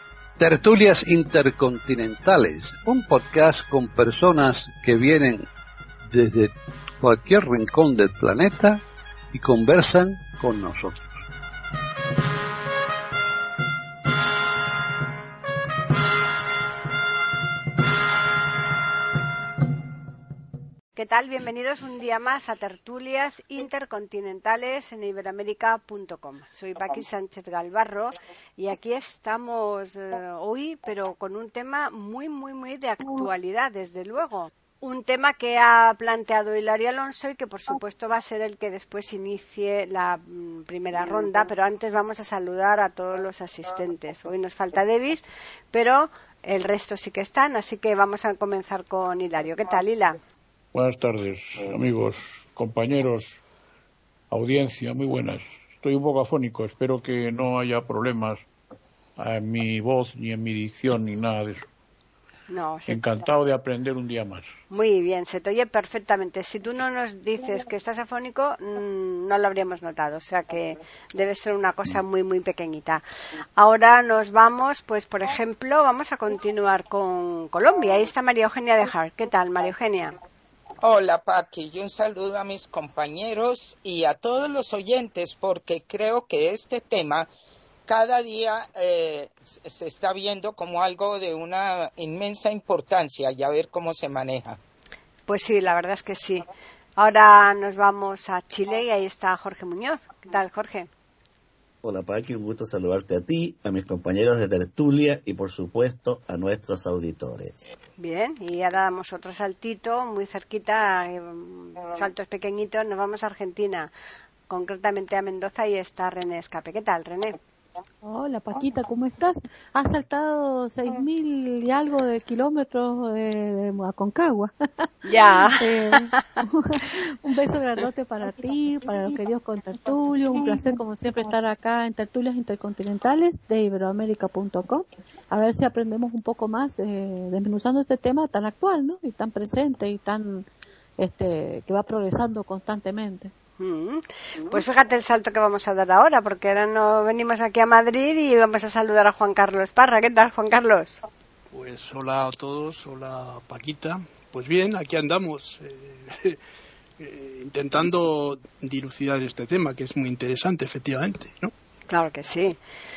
Tertulias Intercontinentales, un podcast con personas que vienen desde cualquier rincón del planeta y conversan con nosotros. ¿Qué tal? Bienvenidos un día más a Tertulias Intercontinentales en iberoamérica.com. Soy Paqui Sánchez Galvarro y aquí estamos eh, hoy, pero con un tema muy, muy, muy de actualidad, desde luego. Un tema que ha planteado Hilario Alonso y que, por supuesto, va a ser el que después inicie la mm, primera ronda, pero antes vamos a saludar a todos los asistentes. Hoy nos falta Davis, pero el resto sí que están, así que vamos a comenzar con Hilario. ¿Qué tal, Hila? Buenas tardes, amigos, compañeros, audiencia, muy buenas. Estoy un poco afónico, espero que no haya problemas en mi voz, ni en mi dicción, ni nada de eso. No, Encantado de aprender un día más. Muy bien, se te oye perfectamente. Si tú no nos dices que estás afónico, mm, no lo habríamos notado. O sea que debe ser una cosa muy, muy pequeñita. Ahora nos vamos, pues por ejemplo, vamos a continuar con Colombia. Ahí está María Eugenia de Hart. ¿Qué tal, María Eugenia? Hola Paqui, yo un saludo a mis compañeros y a todos los oyentes porque creo que este tema cada día eh, se está viendo como algo de una inmensa importancia y a ver cómo se maneja. Pues sí, la verdad es que sí. Ahora nos vamos a Chile y ahí está Jorge Muñoz. ¿Qué tal, Jorge? Hola Paqui, un gusto saludarte a ti, a mis compañeros de tertulia y por supuesto a nuestros auditores. Bien, y ahora damos otro saltito muy cerquita, eh, saltos pequeñitos, nos vamos a Argentina, concretamente a Mendoza y está René Escape. ¿Qué tal, René? Hola Paquita, ¿cómo estás? Has saltado seis mil y algo de kilómetros de, de Aconcagua. Ya. Eh, un beso grandote para ti, para los queridos con Tertulio. Un placer, como siempre, estar acá en Tertulias Intercontinentales de Iberoamérica.com. A ver si aprendemos un poco más eh, desmenuzando este tema tan actual, ¿no? Y tan presente y tan, este, que va progresando constantemente. Mm. Pues fíjate el salto que vamos a dar ahora, porque ahora no venimos aquí a Madrid y vamos a saludar a Juan Carlos Parra. ¿Qué tal, Juan Carlos? Pues hola a todos, hola Paquita. Pues bien, aquí andamos, eh, eh, intentando dilucidar este tema, que es muy interesante, efectivamente, ¿no? Claro que sí.